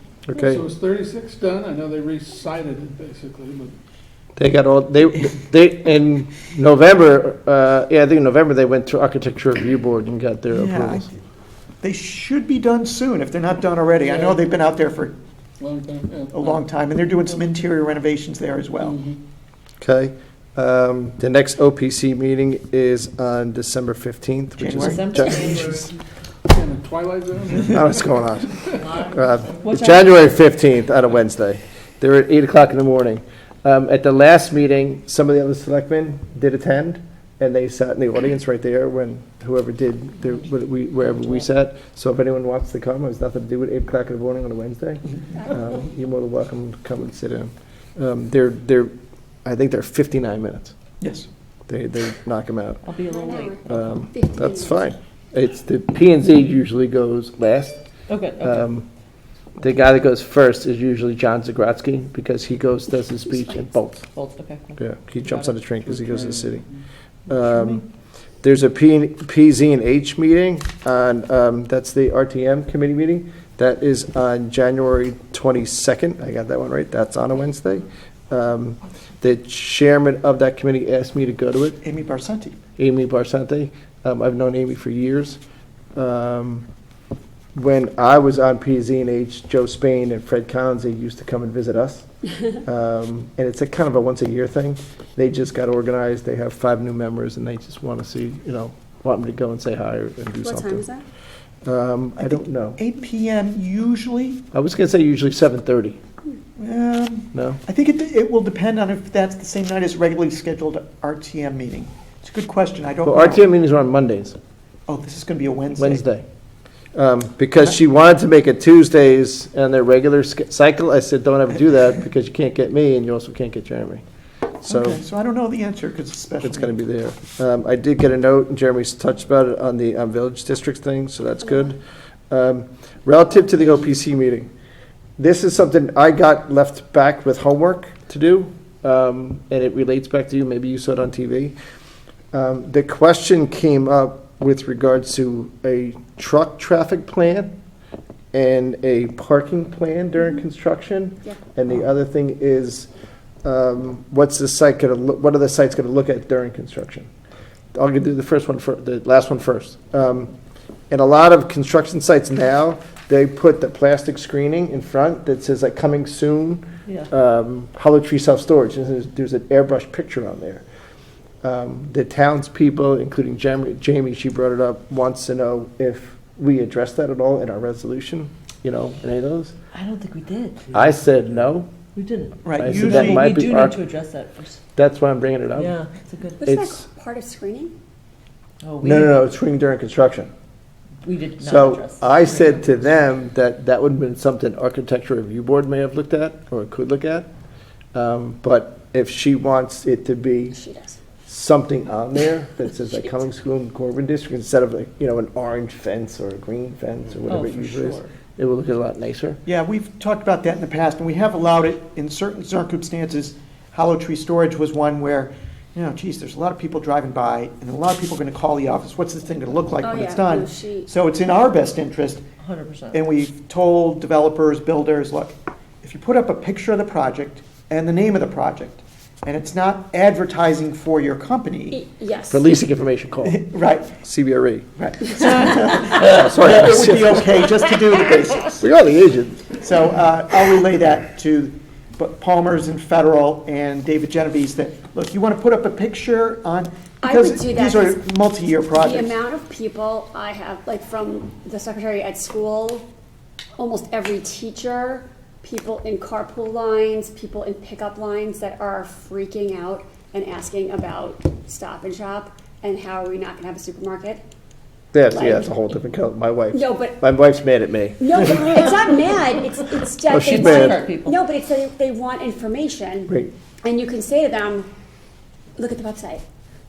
Okay, So is thirty-six done? I know they recited it basically, but they got all, they, they, in November, uh, yeah, I think in November, they went to Architecture Review Board and got their Yeah, I- approvals. They should be done soon, if they're not done already. I know they've been out there for long time, yeah. a long time, and they're doing some interior renovations there as well. Mhm. Okay, um, the next OPC meeting is on December fifteenth, which is. January. Ja- Hmm. And the Twilight Zone? I don't know what's going on? Uh, What It's time? January fifteenth, on a Wednesday. They're at eight o'clock in the morning. Um, at the last meeting, some of the other selectmen did attend, and they sat in the audience right there when whoever did, their- wh- we- wherever we sat. So if anyone wants to come, it has nothing to do with eight o'clock in the morning on a Wednesday. Um, You're more than welcome to come and sit in. Um, They're, they're, I think they're fifty-nine minutes. Yes. They, they knock them out. I'll be a little late. Um, That's fine. It's, the P and Z usually goes last. Oh, good, okay. Um, The guy that goes first is usually John Zagrodsky, because he goes, does his speech and bolts. Bolt, okay, cool. Yeah, he jumps on the train because he goes to the city. Sure. Um, There's a P, PZ and H meeting on, um, that's the RTM committee meeting. That is on January twenty-second. I got that one right. That's on a Wednesday. Um, The chairman of that committee asked me to go to it. Amy Barsanti. Amy Barsante. Um, I've known Amy for years. Um, when I was on PZ and H, Joe Spain and Fred Collins, they used to come and visit us. Um, and it's a kind of a once a year thing. They just got organized. They have five new members and they just want to see, you know, want me to go and say hi or, and do What something. time is that? Um, I I don't know. 8 PM usually. I was going to say usually 7:30. Um, No. I think it, it will depend on if that's the same night as regularly scheduled RTM meeting. It's a good question, I don't know. Well, RTM meetings are on Mondays. Oh, this is going to be a Wednesday. Wednesday. Um, Because she wanted to make it Tuesdays and their regular sch- cycle. I said, don't ever do that because you can't get me and you also can't get Jeremy. So Okay, so I don't know the answer because it's a special. it's going to meeting. be there. Um, I did get a note and Jeremy's touched about it on the um, Village District thing, so that's good. Um, Relative to the OPC meeting, this is something I got left back with homework to do. um, And it relates back to you. Maybe you saw it on TV. Um, The question came up with regards to a truck traffic plan and a parking plan during construction. Yeah. And the other thing is, um, what's the site gonna, loo- what are the sites gonna look at during construction? I'll do the first one fir, the last one first. Um, And a lot of construction sites now, they put the plastic screening in front that says like coming soon, Yeah. um, Hollow Tree Self-Storage, and there's, there's an airbrush picture on there. Um, The townspeople, including Jamie, Jamie, she brought it up, wants to know if we address that at all in our resolution, you know, any of those? I don't think we did. I said no, We didn't. I Right, said uh, that usually, might We be do our- Oh. need to address that first. that's why I'm bringing it up. Yeah, it's a good. Isn't It's- that part of screening? Oh, we No, no, did- no, it's screening during construction. We did not So address. I said to them that that would have been something Architecture Review Board may have looked at or could look at. Um, But if she wants it to be She does. something on there that says like Cummings School and Corbin District instead of like, you know, an orange fence or a green fence or Oh, whatever it for usually is, sure. it will look a lot nicer. yeah, we've talked about that in the past, and we have allowed it in certain circumstances. Hollow tree storage was one where, you know, geez, there's a lot of people driving by, and a lot of people are going to call the office, what's this thing going to look like Oh, when it's yeah. done? No, she- So it's in our best interest Hundred percent. And we've told developers, builders, look, if you put up a picture of the project and the name of the project, and it's not advertising for your company, E- Yes. For leasing information call, right, CBRE. right. Oh, It would be Sorry. okay just to do the basics. We are the agent. So uh, I'll relay that to Bu- Palmer's and Federal and David Genovese that, look, you want to put up a picture on, I would because do that these are 'cause multi-year The projects. amount of people I have, like from the secretary at school, almost every teacher, people in carpool lines, people in pickup lines that are freaking out and asking about Stop and Shop and how are we not gonna have a supermarket? That's, yeah, that's a whole different, co- my wife. No, but- My wife's mad at me. No, but it's not mad, it's, it's that Oh, they she's want- mad. People. No, but it's that they want information. Right. And you can say to them, look at the website.